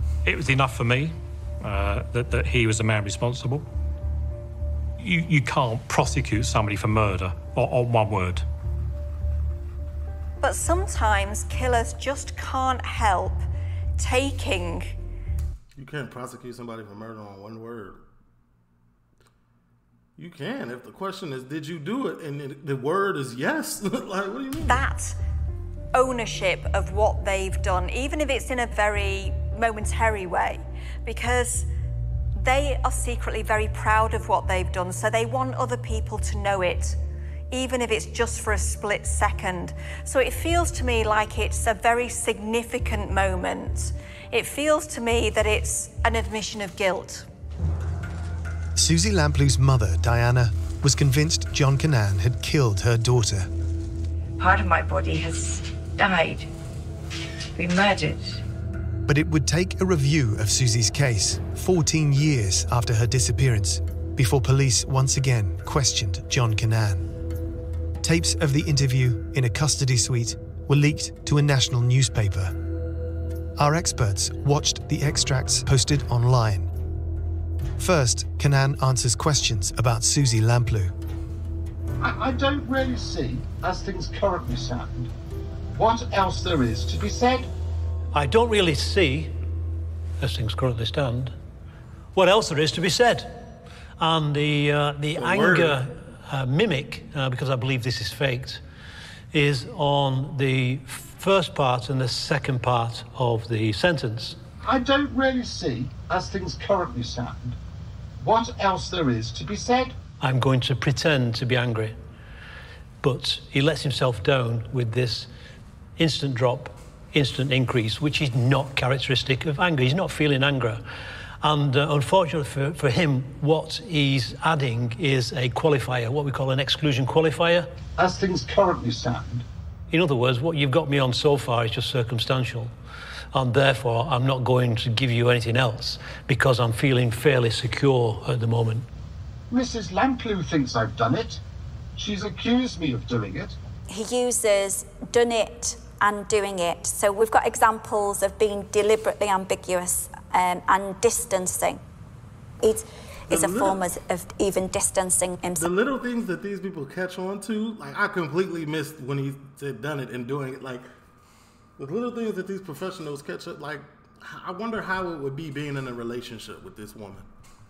it was enough for me uh, that, that he was the man responsible. You, you can't prosecute somebody for murder on, on one word. But sometimes killers just can't help taking You can't prosecute somebody for murder on one word. You can if the question is, did you do it? And the word is yes. like, what do you mean? that ownership of what they've done, even if it's in a very momentary way, because they are secretly very proud of what they've done. So they want other people to know it, even if it's just for a split second. So it feels to me like it's a very significant moment. It feels to me that it's an admission of guilt. Susie Lamplugh's mother, Diana, was convinced John Cannan had killed her daughter. Part of my body has died, been murdered. But it would take a review of Susie's case 14 years after her disappearance before police once again questioned John Cannan. Tapes of the interview in a custody suite were leaked to a national newspaper. Our experts watched the extracts posted online. First, Cannan answers questions about Susie Lamplugh. I, I don't really see, as things currently stand, what else there is to be said. I don't really see, as things currently stand, what else there is to be said. And the, uh, the, The anger uh, mimic, uh, because I believe this is faked, is on the first part and the second part of the sentence. I don't really see, as things currently stand, what else there is to be said. I'm going to pretend to be angry. But he lets himself down with this instant drop, instant increase, which is not characteristic of anger. He's not feeling anger. And uh, unfortunately for, for him, what he's adding is a qualifier, what we call an exclusion qualifier. As things currently stand, In other words, what you've got me on so far is just circumstantial. And therefore, I'm not going to give you anything else because I'm feeling fairly secure at the moment. Mrs. Lamplugh thinks I've done it. She's accused me of doing it. He uses done it and doing it. So we've got examples of being deliberately ambiguous um, and distancing. It is The a little- form of, of even distancing The little things that these people catch on to, like I completely missed when he said done it and doing it. Like the little things that these professionals catch up, like I wonder how it would be being in a relationship with this woman.